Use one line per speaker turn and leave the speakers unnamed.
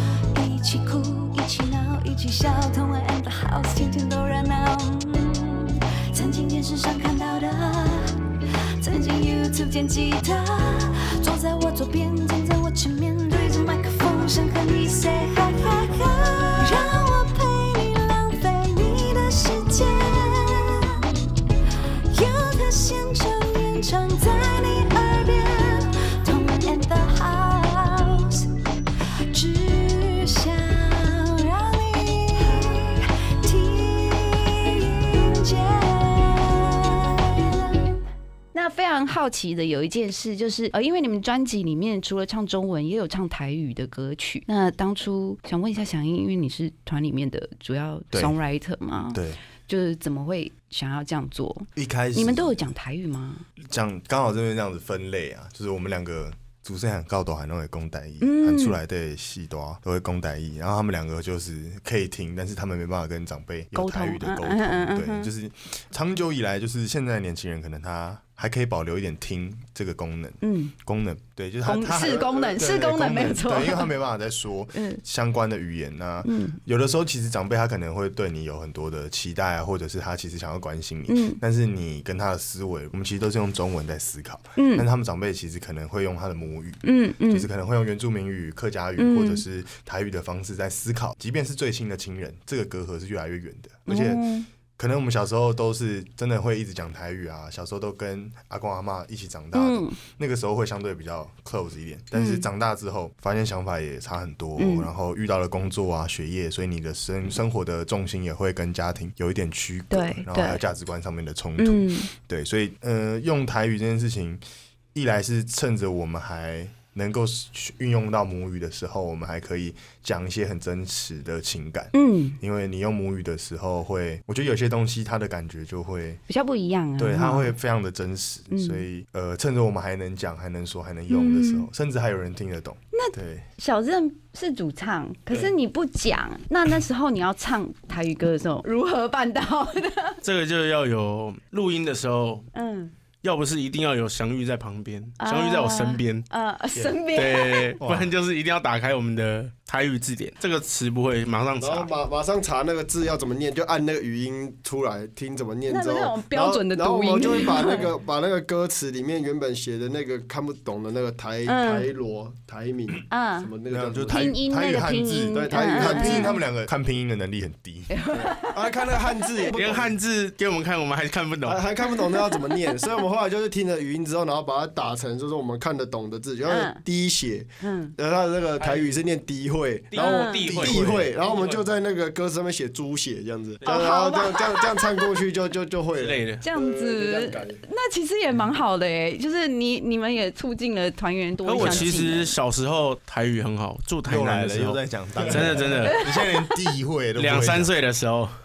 一起哭，一起闹，一起笑，同玩 and the house，天天都热闹。嗯曾经电视上看到的，曾经 YouTube 见吉他，坐在我左边，站在我前面，对着麦克风，想和你 say hi hi hi，让我陪你浪费你的时间。有他现场演唱在你耳边，同玩 and the house，只想让你听见。
那非常好奇的有一件事，就是呃，因为你们专辑里面除了唱中文，也有唱台语的歌曲。那当初想问一下响应，因为你是团里面的主要
对
songwriter 嘛，
对，
就是怎么会想要这样做？
一开始
你们都有讲台语吗？
讲刚好这边这样子分类啊，就是我们两个主持人高斗喊都会公台语，
嗯
喊出来的戏多都会公台语，然后他们两个就是可以听，但是他们没办法跟长辈有
沟通
台语的沟
嗯嗯嗯嗯
通，
嗯
对，就是长久以来，就是现在的年轻人可能他还可以保留一点听这个功能，
嗯，
功能对，就是他
功
他还呃
是功能
对
是
对
功能没有错
对，因为他没办法再说
嗯
相关的语言那有的时候，其实长辈他可能会对你有很多的期待啊，或者是他其实想要关心你，
嗯
但是你跟他的思维，我们其实都是用中文在思考，
嗯
但他们长辈其实可能会用他的母语，
嗯嗯
就是可能会用原住民语、客家语、
嗯
或者是台语的方式在思考，即便是最亲的亲人，这个隔阂是越来越远的，而且。
哦
可能我们小时候都是真的会一直讲台语啊，小时候都跟阿公阿妈一起长大的，
嗯
那个时候会相对比较 close 一点。但是长大之后，发现想法也差很多，
嗯
然后遇到了工作啊、学业，所以你的生生活的重心也会跟家庭有一点区隔，
对
然后还有
对
价值观上面的冲突，
嗯
对，所以呃，用台语这件事情，一来是趁着我们还。能够运用到母语的时候，我们还可以讲一些很真实的情感，
嗯，
因为你用母语的时候会，我觉得有些东西它的感觉就会，
比较不一样啊。
对，
哈
它会非常的真实，
嗯
所以呃，趁着我们还能讲、还能说、还能用的时
嗯
候，甚至还有人听得懂，那对，
小郑是主唱，可是
对
你不讲，那那时候你要唱台语歌的时候，如何办到？
这个就要有录音的时候，
嗯
要不是一定要有祥玉在旁边，
啊
祥玉在我身 边。
呃，身边
对，不
哇
然就是一定要打开我们的台语字典，这个词不会马上
然
查。
后马马上查那个字要怎么念，就按那个语音出来听怎么念
那
之后，
那种标准的
然后
读音
然后我就会把 那个把那个歌词里面原本写的那个看不懂的那个台、
嗯
台罗台闽
啊
什，么那
没
个
有
叫
就
做
是台
拼音
台
那
语
个
汉
拼
字，
音，
对台语
嗯
看
汉
拼音，
字
他们两个看拼音的能力很低，
啊，看那个汉字也不懂啊
连汉字给我们看，我们还看不懂
还。还看不懂那要怎么念，所以我们后来就是听了语音之后，然后把它打成就是我们看得懂的字，就
嗯
像滴血，
嗯
然后它的那个台语是念低会，然后
后
地
会
地会，然后我们就在那个歌词上面写猪血这样子，然
哦
后然
好
后
吧
这样这样这样唱过去就就就会
之
了。
类的。
这样
对
子
就这样改，
那其实也蛮好的哎，就是你你们也促进了团员多
而
一
我
项
其
技
实
能。
小时候台语 很好，住台
又
南
来
的
了，
时
又
候，
在讲当地，
真的真的，
你现在连地会都不会
两三
讲，
岁的时候，